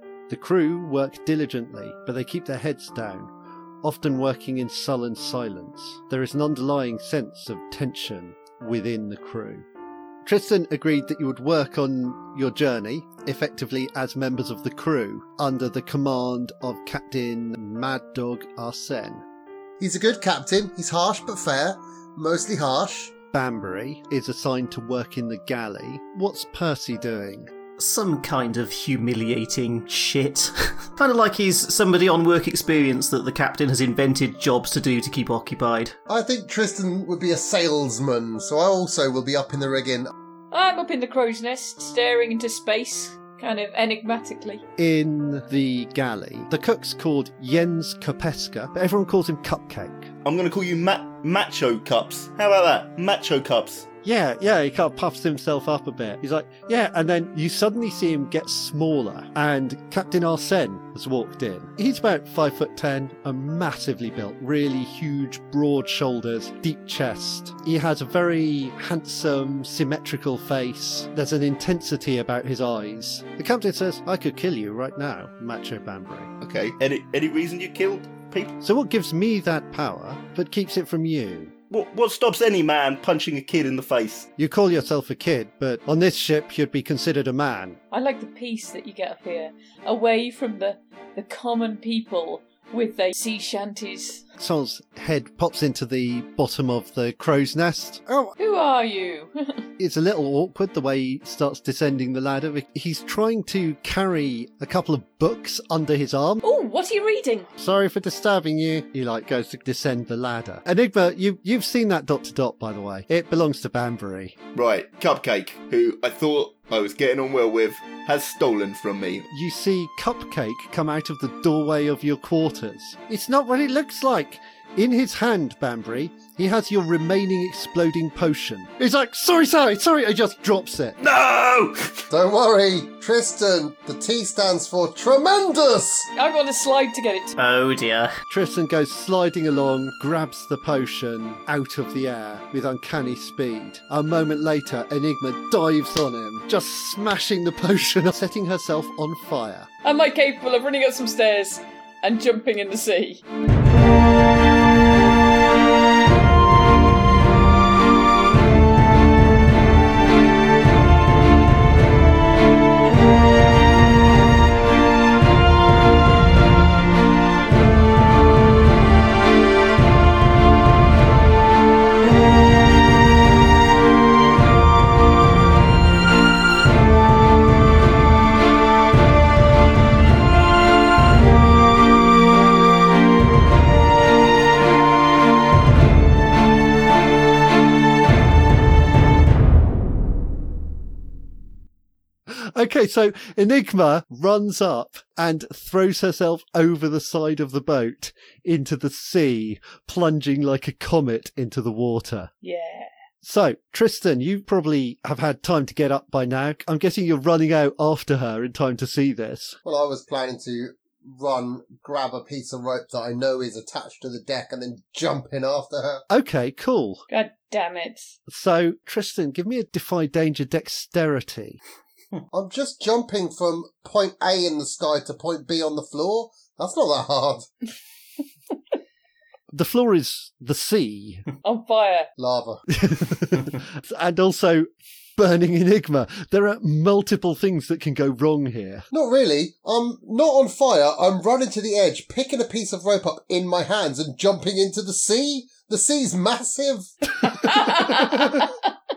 The crew work diligently, but they keep their heads down, often working in sullen silence. There is an underlying sense of tension within the crew. Tristan agreed that you would work on your journey effectively as members of the crew under the command of Captain Mad Dog Arsene. He's a good captain. He's harsh but fair. Mostly harsh. Banbury is assigned to work in the galley. What's Percy doing? Some kind of humiliating shit. kind of like he's somebody on work experience that the captain has invented jobs to do to keep occupied. I think Tristan would be a salesman, so I also will be up in the rigging. I'm up in the crow's nest, staring into space, kind of enigmatically. In the galley. The cook's called Jens Kopeska, but everyone calls him Cupcake. I'm going to call you ma- Macho Cups. How about that? Macho Cups. Yeah, yeah, he kind of puffs himself up a bit. He's like, yeah, and then you suddenly see him get smaller, and Captain Arsene has walked in. He's about five foot ten and massively built, really huge, broad shoulders, deep chest. He has a very handsome, symmetrical face. There's an intensity about his eyes. The captain says, I could kill you right now, Macho Banbury. Okay. Any any reason you killed people? So, what gives me that power but keeps it from you? What what stops any man punching a kid in the face? You call yourself a kid, but on this ship you'd be considered a man. I like the peace that you get up here, away from the the common people with their sea shanties. Sans head pops into the bottom of the crow's nest. Oh, Who are you? it's a little awkward the way he starts descending the ladder. He's trying to carry a couple of books under his arm. oh, what are you reading? Sorry for disturbing you. He like goes to descend the ladder. Enigma, you you've seen that dot to dot by the way. It belongs to Banbury. Right, Cupcake, who I thought I was getting on well with, has stolen from me. You see Cupcake come out of the doorway of your quarters. It's not what it looks like. In his hand, Banbury, he has your remaining exploding potion. He's like, sorry, sorry, sorry, and just drops it. No! Don't worry, Tristan. The T stands for tremendous. I'm on a slide to get it. Oh dear. Tristan goes sliding along, grabs the potion out of the air with uncanny speed. A moment later, Enigma dives on him, just smashing the potion, setting herself on fire. Am I capable of running up some stairs and jumping in the sea? Okay, so Enigma runs up and throws herself over the side of the boat into the sea, plunging like a comet into the water. Yeah. So, Tristan, you probably have had time to get up by now. I'm guessing you're running out after her in time to see this. Well, I was planning to run, grab a piece of rope that I know is attached to the deck, and then jump in after her. Okay, cool. God damn it. So, Tristan, give me a defy danger dexterity. I'm just jumping from point A in the sky to point B on the floor. That's not that hard. The floor is the sea On fire. Lava. and also burning enigma. There are multiple things that can go wrong here. Not really. I'm not on fire. I'm running to the edge, picking a piece of rope up in my hands and jumping into the sea. The sea's massive. the